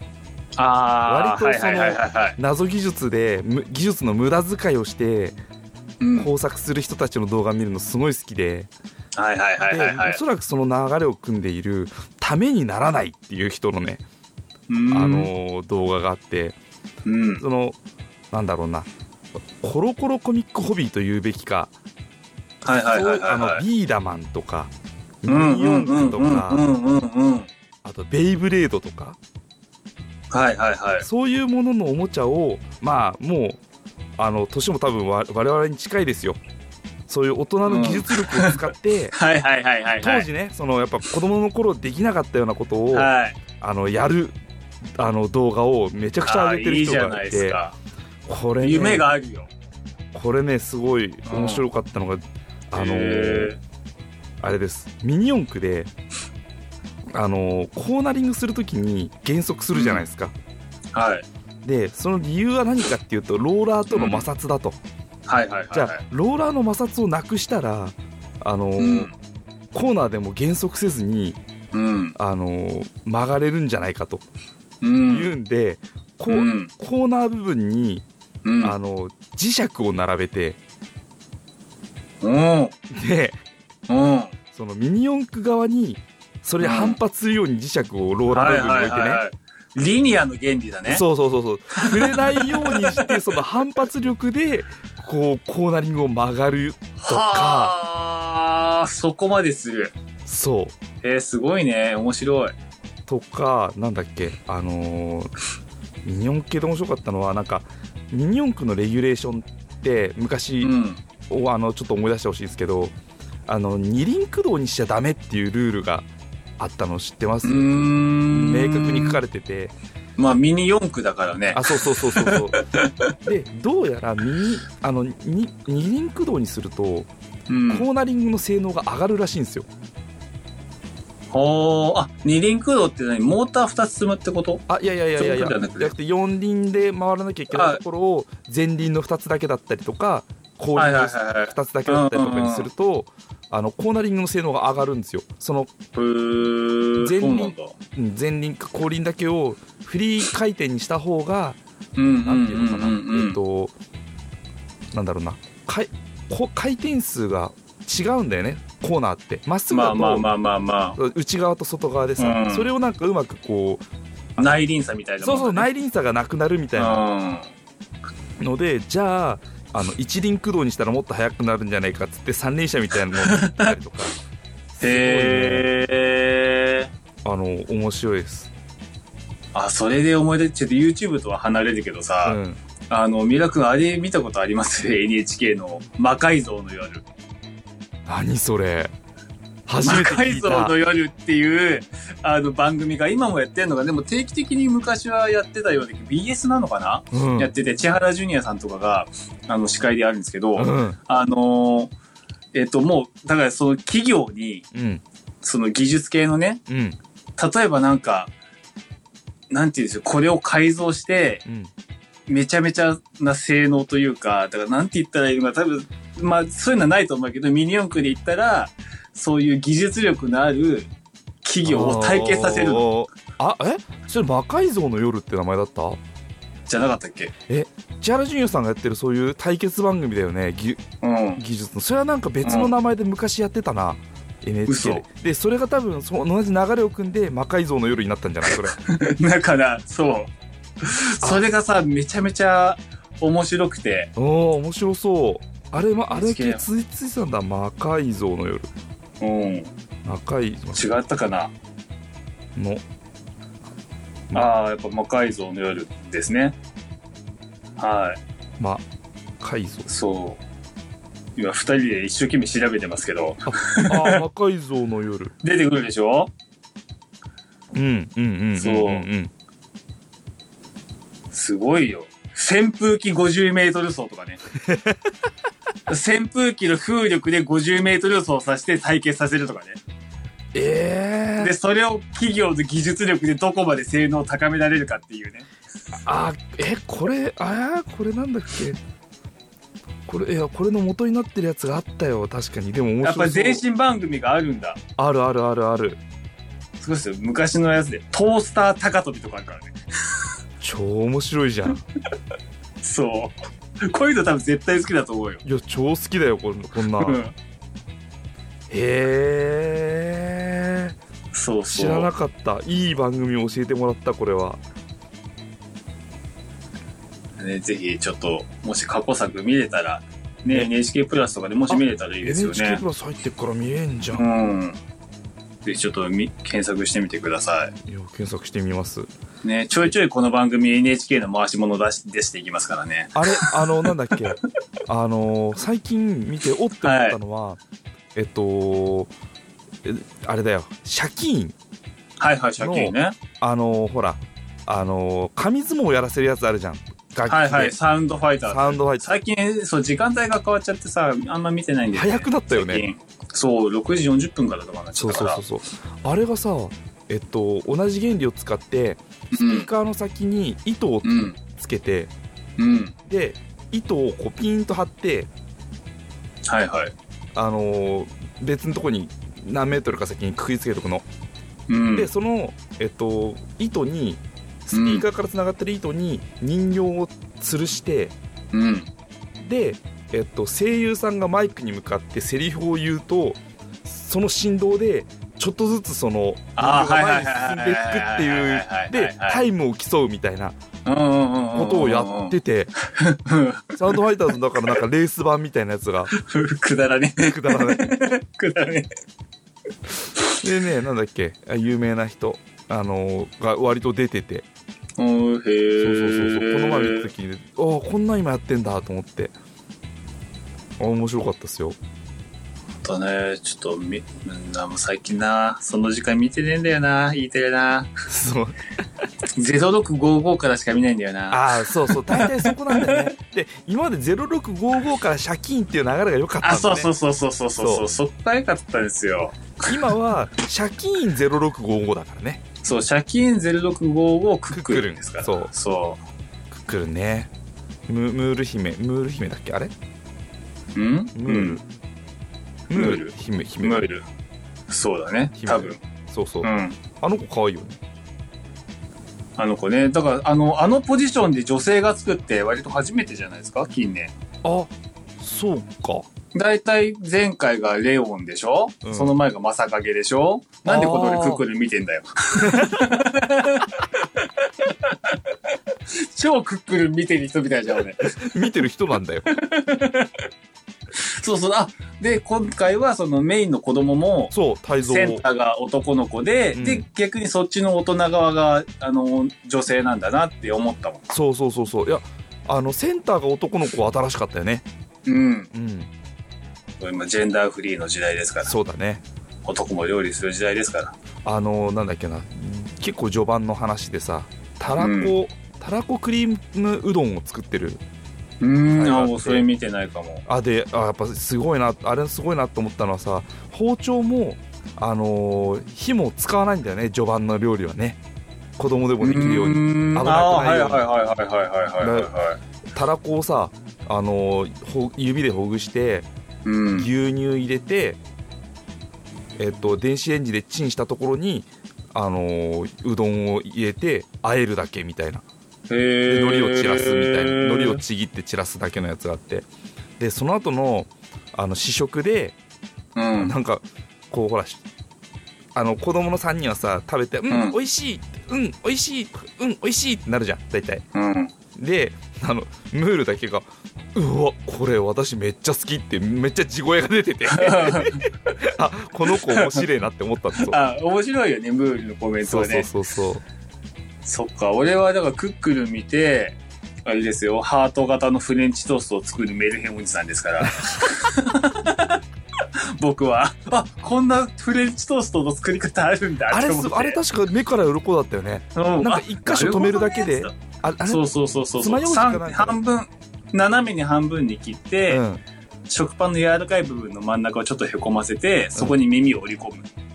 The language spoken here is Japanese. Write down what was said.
あー割とそのはいはいはいはいはい。謎技術でむ技術の無駄遣いをしてうんはい工作する人たちの動画見るのすごい好きではいはいはいはでおい。そらくその流れを組んでいるためにならないっていう人のねうんあ、の動画があってうん。そのなんだろうなコロコロコミックホビーというべきかはいはいはいはいそうはあのい。ビーダマンとかミうニんうオんンうくんんうとんうかんうんうん。あとベイブレードとかはいはいはい。そういうもののおもちゃをまあもうあの年も多分わ我々に近いですよそういう大人の技術力を使って、はいはいはいはいは当い。時ねそのやっぱ子供の頃できなかったようなことを、はい。あのやるあの動画をめちゃくちゃ上げてる人あがーいいいじゃないでてすか。これね夢があるよ。これねすごい面白かったのが、あのーへあれですミニ四駆であのーコーナリングするときに減速するじゃないですか、ーはい。でその理由は何かっていうとローラーとの摩擦だと、はいはいはいはい。じゃあローラーの摩擦をなくしたらあのー、うん。コーナーでも減速せずにうん。あのー曲がれるんじゃないかとうん。いうんで、こううんコーナー部分に、うん。あのー磁石を並べてうん。でうん。はそのミニ四駆側にそれに反発するように磁石をローラーの部分に置いてね、い。リニアの原理だね。そうそうそうそう触れないようにしてその反発力でこうコーナリングを曲がるとかはあ、そこまでする。そうえー、すごいね。面白い。とかなんだっけあのーミニ四駆系で面白かったのはなんかミニ四駆のレギュレーションって昔うん。をあのちょっと思い出してほしいんですけどあの二輪駆動にしちゃダメっていうルールがあったの知ってますうーん。明確に書かれれててまあ、ミニ四駆だからね。あそうそうそうそうそう でどうやらミニあのに二輪駆動にするとコうん。ーナリングの性能が上がるらしいんですよほーあ、二輪駆動って何モーター二つ積むってことあいやいやいやいやいやそういうことじゃななくてくて四輪で回らなきゃいけないところを前輪の2つだけだったりとか後は輪いはいのはいはい。 2つだけだったりとかにするとあのコーナリングの性能が上がるんですよそのふー、前輪そうなんだ。うん前輪か後輪だけをフリー回転にした方がうんうんなんていうのかな、うんうんうんえっとなんだろうな回こ回転数が違うんだよねコーナーってまっすぐまだあと、まあまあまあま内側と外側でさ、うんそれをなんかうまくこうあ。内輪差みたいなそうもんだね。そう内輪差がなくなるみたいなうん。のでじゃああの一輪駆動にしたらもっと速くなるんじゃないかっつって三輪車みたいなのを作ったりとかすごいねへえ。あの面白いです、あ、それで思い出、ちょっと YouTube とは離れるけどうさ、ん、あの、ミラ君あれ見たことあります ?NHK の魔改造の夜。何それ初魔めて聞改い造たの夜っていう、あの番組が今もやってんのが、でも定期的に昔はやってたようで、BS なのかな、うんやってて、千原ジュニアさんとかが、あの、司会であるんですけど、うんあのーえっと、もう、だからその企業に、うんその技術系のね、うん例えばなんか、なんていうんですよ、これを改造して、うんめちゃめちゃな性能というか、だからなんて言ったらいいのか、多分、まあそういうのはないと思うけど、ミニ四駆で言ったら、そういう技術力のある企業を体験させるのあーあえそれ魔改造の夜って名前だったじゃなかったっけ千原ジュニアさんがやってるそういう対決番組だよねぎうん。技術のそれはなんか別の名前で昔やってたな、NHK ででそれが多分その同じ流れを組んで魔改造の夜になったんじ ゃないそれ だから、そう。それがさ、めちゃめちゃ面白くて、おお面白そあれもあれ系ついついてたんだ魔改造の夜うん。違魔改造ったかな。のああ、やっぱ魔改造の夜ですね。はい。魔改 造そう。今、二人で一生懸命調べてますけど、ああ魔改造の夜出てくるでしょうんうんうんうんそうんうんすごいよ。扇風機50メートル走と かね。扇風機の風力で50メートル走させて体験させるとかね。えで、えそれを企業の技術力でどこまで性能を高められるかっていうね。あえこれあーこれなんだっけこれいやこれの元になってるやつがあったよ確かにでも面やっぱ白りそう全身番組があるんだ。あるあるあるあるすごいですよ。昔のやつで、トースター高跳びとかあるからね。超面白いじゃんそう。こういうの多分絶対好きだと思うよ。いや超好きだよこんこんなうん。へえそうそう。知らなかったいい番組を教えてもらったこれはね、ぜひちょっと、もし過去作見れたら、ね、ね NHK プラスとかでもし見れたらいいですよ NHK ねプ。ラス入ってっから見えんじゃんうん。ぜひちょっとみ検索してみてくださいや検索してみますい。ね、ちょいちょいこの番組 NHK の回し物出し出していきますからね。あれあの なんだっけあの最近見ておって思ったのは、えっとえあれだよシャキーンはいはい、借金ね。あのほらあの紙相撲をやらせるやつあるじゃん楽器で、はいはい、サウンドファイター。サウンドファイト最近、そう、時間帯が変わっちゃってさ、あんま見てないんで、早くなったよね最近。そう、6時40分からとかなっちそゃっうたかそら。うそうそうあれがさえっと同じ原理を使ってスピーカーの先に糸をうん。つけて、うん。で糸をこうピンと張ってはいはい。あのー別のとこに何メートルか先にくくりつけとくの、うん。でその、えっと、糸にスピーカーからつながってる糸に人形を吊るしてうん。で、えっと、声優さんがマイクに向かってセリフを言うとその振動でちょっとずつその人あ形がー前に進んでいくってはいはいいはいはいうはいはいはいでタイムを競うみたいなこことをやっててサウンドファイターズのだからなんかレース版みたいなやつ がくだらねえ。くだらないくだらねでねなんだっけあ有名な人あのが割と出ててえ。うん、へえ。そうそうそうそうこの前見た時にああこんなん今やってんだと思ってあ面白かったっすよとね、ちょっとみ、うんなもう最近な、その時間見てねえんだよな、言いてるな。そう0655からしか見ないんだよな。ああそうそう大体そこなんだよね で今まで0655から借金っていう流れが良かったんだ、あ、ね、そうそうそうそうそうそうそそうう、そっからよかったんですよ。今は借金0655だからねそう、借金0655をクッククックルルンンですから。そうそクックルンねムムール姫ムール姫だっけあれう。んムール、うんムームールル姫うん。姫ムール。そうだね、多分。そうそう、うん。あの子可愛いよねあの子ね、だから、あの、あのポジションで女性が作って割と初めてじゃないですか、近年。あそうかだいたい前回がレオンでしょ、うんその前がマサカゲでしょなんでここでクックルン見てんだよ。 超クックルン見てる人みたいじゃん、俺。見てる人なん だよそうそう。あ、で、今回はそのメインの子供も、そう泰造センターが男の子で、うんで、逆にそっちの大人側が、あの、女性なんだなって思ったもん。そうそうそうそういやあのセンターが男の子は新しかったよねうん。うん今、ジェンダーフリーの時代ですから。そうだね男も料理する時代ですから。あのなんだっけな結構序盤の話でさたらこ、うたらこクリームうどんを作ってるうはん、いあ、だってもうそれ見てないかも。あであやっぱすごいなあれすごいなと思ったのはさ包丁もあのー火も使わないんだよね序盤の料理はね子供でもできるようにに危なくあないようにあーはいはいはいはいはいはいはいはい。たらこをさあのーほ指でほぐしてうん。牛乳入れて、えっと、電子レンジでチンしたところに、あのーうどんを入れて和えるだけみたいなで海海苔を散らすみたいな海苔をちぎって散らすだけのやつがあってでその後のあの試食でうん。なんかこうほらしあの子供の3人はさ食べて「うん、うん美味しいうん美味しいうん美味しい」ってなるじゃん大体うん。であのムールだけが「うわこれ私めっちゃ好き」ってめっちゃ地声が出ててあこの子面白いなって思ったんですよ あ、面白いよね、ムールのコメントそはうそうね。そうそうそっか、俺はだからクックルン見て、あれですよ、ハート型のフレンチトーストを作るメルヘンおじさんですから。 僕は、あ、こんなフレンチトーストの作り方あるんだあれって思っすてあれ確か目から鱗だったよねうんなんあか一箇所止めるだけでなるほどねああれそうそうそうそう。爪楊枝かなんか三半分、斜めに半分に切って、うん、食パンの柔らかい部分の真ん中をちょっとへこませて、そこに耳を折り込む。